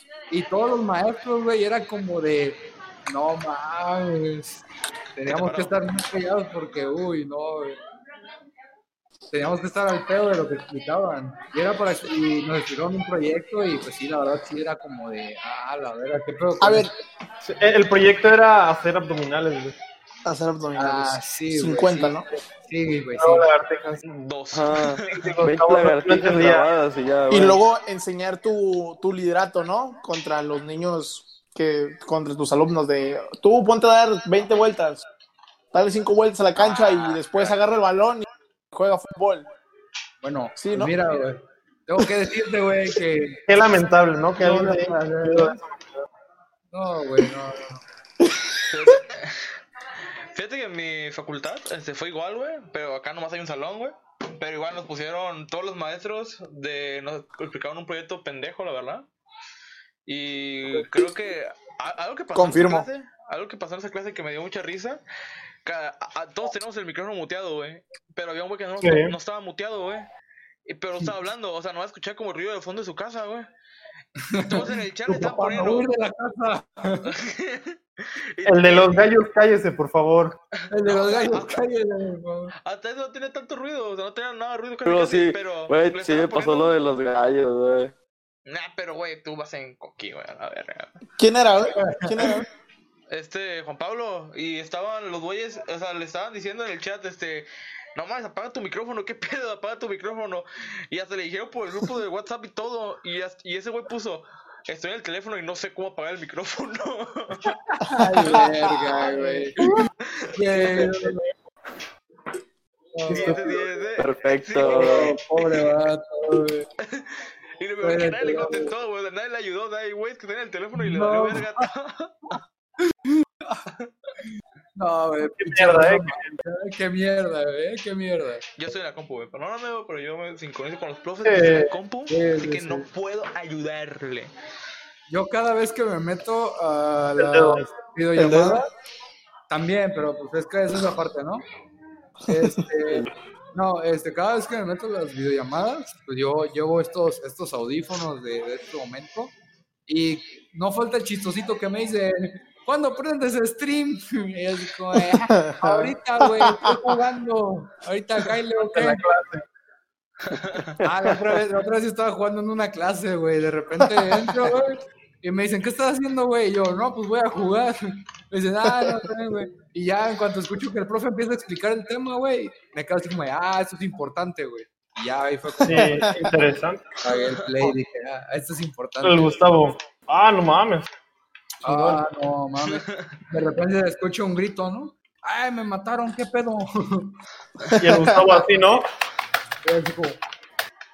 Y todos los maestros, güey, era como de, no mames. Teníamos que estar muy callados porque, uy, no, güey teníamos que estar al pedo de lo que explicaban. Y era para y nos explicaron un proyecto y pues sí, la verdad sí era como de, ah, la verdad, qué pedo. con A ver, esto?" Sí, eh, El proyecto era hacer abdominales, güey. hacer abdominales. ah, sí, güey, 50, sí, pues, ¿no? Sí, güey, No, sí. lagartijas. Dos. Ajá. no, Veinte no lagartijas entendía. grabadas y ya, Y güey. luego enseñar tu, tu liderato, ¿no? Contra los niños, que contra tus alumnos de, tú ponte a dar 20 vueltas, dale 5 vueltas a la cancha y después agarra el balón y juega fútbol. Bueno, Sí, pues ¿no? mira, güey. Tengo que decirte, güey, que. Qué lamentable, ¿no? Que No, alguien no, haya no, no. vivido eso. No, güey, no, no. Fíjate que en mi facultad este, fue igual, güey, pero acá nomás hay un salón, güey. Pero igual nos pusieron todos los maestros de nos explicaron un proyecto pendejo, la verdad. Y creo que a- algo que pasó en Confirmo. esa clase, algo que pasó en esa clase que me dio mucha risa. ca- a- a- todos tenemos el micrófono muteado, güey, pero había un güey que no, Sí. no estaba muteado, güey. y- Pero estaba hablando, o sea, no va a escuchar como ruido de fondo de su casa, güey. Todos en el chat le estaban Para poniendo. huir de la casa, El de los gallos, cállese, por favor. el de los gallos, cállate, por favor. Hasta eso no tiene tanto ruido, o sea, no tenía nada de ruido. casi, Pero casi, sí, pero güey, le sí estaban me pasó poniendo- lo de los gallos, güey. Nah, pero güey, tú vas en coquí, güey, a la verga. ¿Quién era? güey? ¿Quién era? Este, Juan Pablo, y estaban los güeyes, o sea, le estaban diciendo en el chat, este, no mames, apaga tu micrófono, qué pedo, apaga tu micrófono. Y hasta le dijeron por el grupo de WhatsApp y todo, y, hasta- y ese güey puso, estoy en el teléfono y no sé cómo apagar el micrófono. Ay, verga, güey. Qué- y, este, y este- Perfecto. Oh, pobre vato, güey. y lo peor es que nadie le Bueno, contestó, güey, nadie le ayudó, nadie, güey, es que tenía el teléfono y le No. valió verga a todo. No, güey. Qué mierda, eh. Qué mierda, güey, qué mierda. Yo estoy en la compu, güey. Perdóname, güey, pero yo me sincronizo con los profes Eh, que en la compu, sí, así sí, que sí. no puedo ayudarle. Yo cada vez que me meto a El dedo. la videollamada, también, pero pues es que esa es la parte, ¿no? Este, no, este, cada vez que me meto a las videollamadas, pues yo llevo estos, estos audífonos de, de este momento y no falta el chistosito que me dice, ¿cuándo prendes stream? Y yo así como, de, "Ah, ahorita, güey, estoy jugando, ahorita, Kyle, ok. En la clase. Ah, la otra vez, la otra vez yo estaba jugando en una clase, güey. De repente entro, güey. Y me dicen, ¿qué estás haciendo, güey? Y yo, no, pues voy a jugar. Me dicen, ah, no, está bien, güey. Y ya en cuanto escucho que el profe empieza a explicar el tema, güey, me quedo así como, ah, esto es importante, güey. Y ya ahí fue como, Sí, interesante. apagué el play y dije, ah, esto es El importante. Gustavo. Ah, no mames. Ah, no, mames. De repente escucho un grito, ¿no? Ay, me mataron, qué pedo. Y el Gustavo así, ¿no? Y así como,